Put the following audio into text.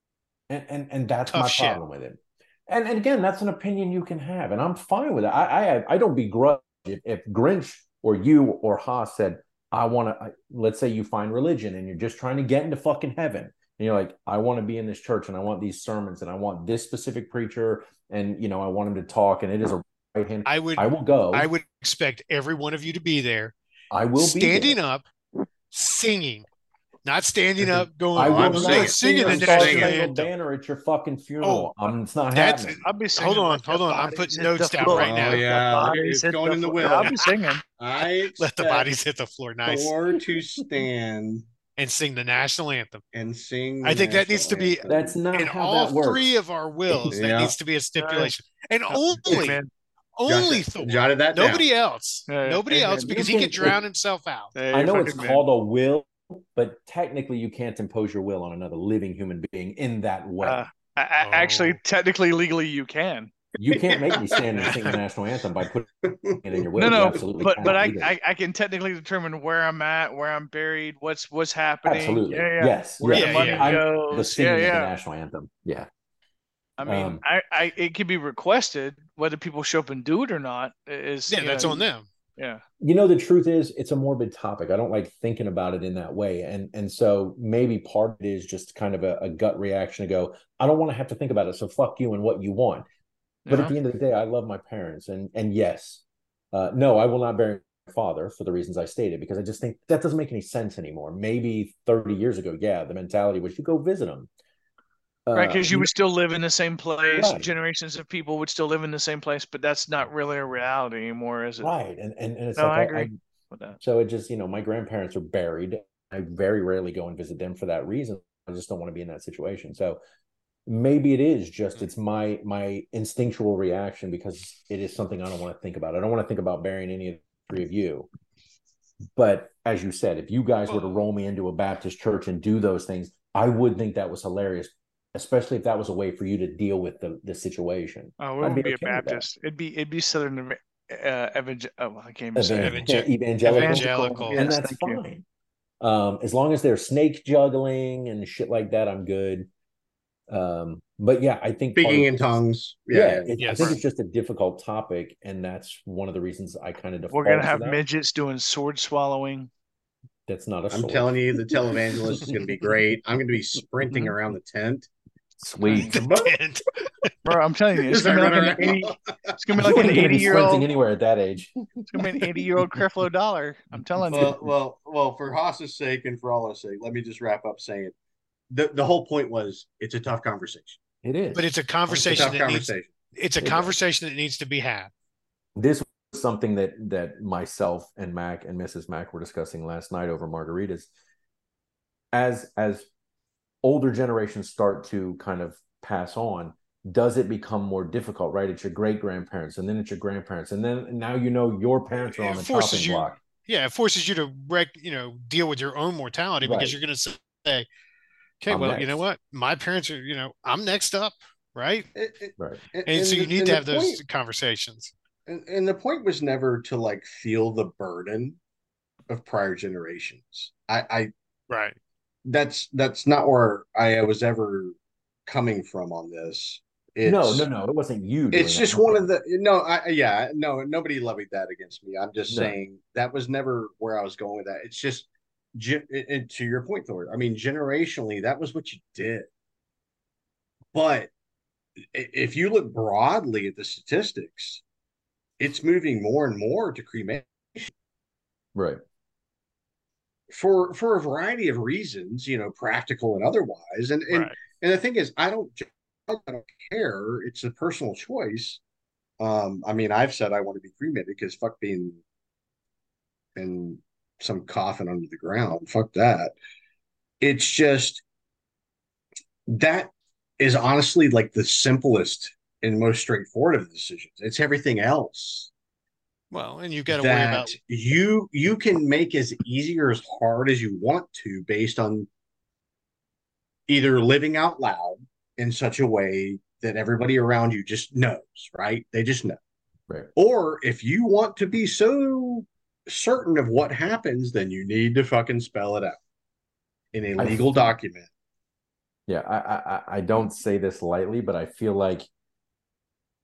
And and and that's Tough my shit. problem with it. And and again, that's an opinion you can have, and I'm fine with it. I I, I don't begrudge if, if Grinch or you or Haas said, I want to. Let's say you find religion and you're just trying to get into fucking heaven, and you're like, I want to be in this church and I want these sermons and I want this specific preacher, and you know I want him to talk, and it is a right hand. I would. I will go. I would expect every one of you to be there, I will standing be there. up, singing, not standing up going. I Oh, will I'm not singing. singing sing the a I'm Star national anthem. banner at your fucking funeral. Oh, um, it's not that's- happening. I'll be singing. Hold on, hold on. I'm putting notes down floor. right now. Oh, yeah, Let the bodies it's hit going in the floor. will. I'll be singing. I Let the bodies hit the floor. Nice. Thor to stand And sing the national anthem. and sing. I think that needs to be- anthem. That's not In how all that works. three of our wills, Yeah. that needs to be a stipulation. And only, Amen. only Jot that- Thor. jotted that down. Nobody else. Yeah, yeah. Nobody Amen. else because he can- could drown himself out. Hey, I know it's fucking called a will, but technically you can't impose your will on another living human being in that way. Uh, I, I, Actually, Oh. technically, legally, you can. you can't make me stand and sing the national anthem by putting it in your will. no, You no, absolutely but but I. I I can technically determine where I'm at, where I'm buried, what's what's happening. absolutely Yeah, yeah. yes, Where. Yeah, the money yeah. I'm goes. the singing yeah, of the national anthem. Yeah, I mean, Um, I, I, it can be requested whether people show up and do it or not. Is Yeah, that's know, on them. Yeah, you know the truth is it's a morbid topic. I don't like thinking about it in that way, and and so maybe part of it is just kind of a, a gut reaction to go. I don't want to have to think about it, so fuck you and what you want. But Yeah. at the end of the day, I love my parents, and and yes, uh, no, I will not bury my father for the reasons I stated because I just think that doesn't make any sense anymore. Maybe thirty years ago, yeah, the mentality was you go visit them, right. Uh, Because you would still live in the same place. Right. Generations of people would still live in the same place, but that's not really a reality anymore, is it? right, and and, and it's No, like I I- agree. I- With that. so it just you know my grandparents are buried. I very rarely go and visit them for that reason. I just don't want to be in that situation. So maybe it is just it's my my instinctual reaction because it is something I don't want to think about. I don't want to think about burying any of the three of you. But as you said, if you guys were to roll me into a Baptist church and do those things, I would think that was hilarious, especially if that was a way for you to deal with the the situation. Oh, it I'd wouldn't be be, okay a. Baptist. It'd be it'd be Southern uh, evangel. Oh, well, I can't even say Evan- it. Evangel- evangelical, Evangelical. and Yes, that's thank you. fine. Um, as long as they're snake juggling and shit like that, I'm good. Um, but yeah, I think Speaking in tongues. Yeah, Yeah. it- I think it's just a difficult topic, and that's one of the reasons I kind of default We're gonna to have that. midgets doing sword swallowing. That's not a. I'm sword. telling you, the televangelist is going to be great. I'm going to be sprinting around the tent. Sweet. Tent. Bro, I'm telling you, it's gonna be like an eighty. around. It's gonna be You like an ain't gonna be eighty year sprinting old. anywhere at that age. It's gonna be an eighty year old Creflo Dollar. I'm telling well, you. well, well, for Haas's sake and for all our sake, let me just wrap up saying the, the whole point was it's a tough conversation. It is. But it's a It's a conversation that needs it's a It does. conversation that needs to be had. this was something that that myself and Mac and Mrs. Mac were discussing last night over margaritas. As as older generations start to kind of pass on, does it become more difficult? Right, it's your great grandparents, and then it's your grandparents, and then now you know your parents are on the forces chopping you- block. Yeah, it forces you to rec, you know, deal with your own mortality Right. because you're going to say, okay, I'm well, you know what? My parents are, you know, I'm next up, right? It- it- Right. And, so you need to the have those conversations. and, and the point was never to like feel the burden of prior generations. I, I Right. That's that's not where I was ever coming from on this. It's, no, no, no. It wasn't you. It's just one of the no, I yeah, no, nobody levied that against me. I'm just No. saying that was never where I was going with that. It's just, and- to your point, Thor. I mean, generationally, that was what you did. But if you look broadly at the statistics, it's moving more and more to cremation right. For for a variety of reasons, you know, practical and otherwise. And and Right. and the thing is, I don't I don't care. It's a personal choice. Um, I mean, I've said I want to be cremated because fuck being in some coffin under the ground. Fuck that. It's just that is honestly like the simplest and most straightforward of decisions. It's everything else Well, and you've got to worry that about you you can make as easy or as hard as you want to based on either living out loud in such a way that everybody around you just knows, right? They just know. Right. Or if you want to be so certain of what happens, then you need to fucking spell it out in a legal think- document. Yeah, I, I I- I don't say this lightly, but I feel like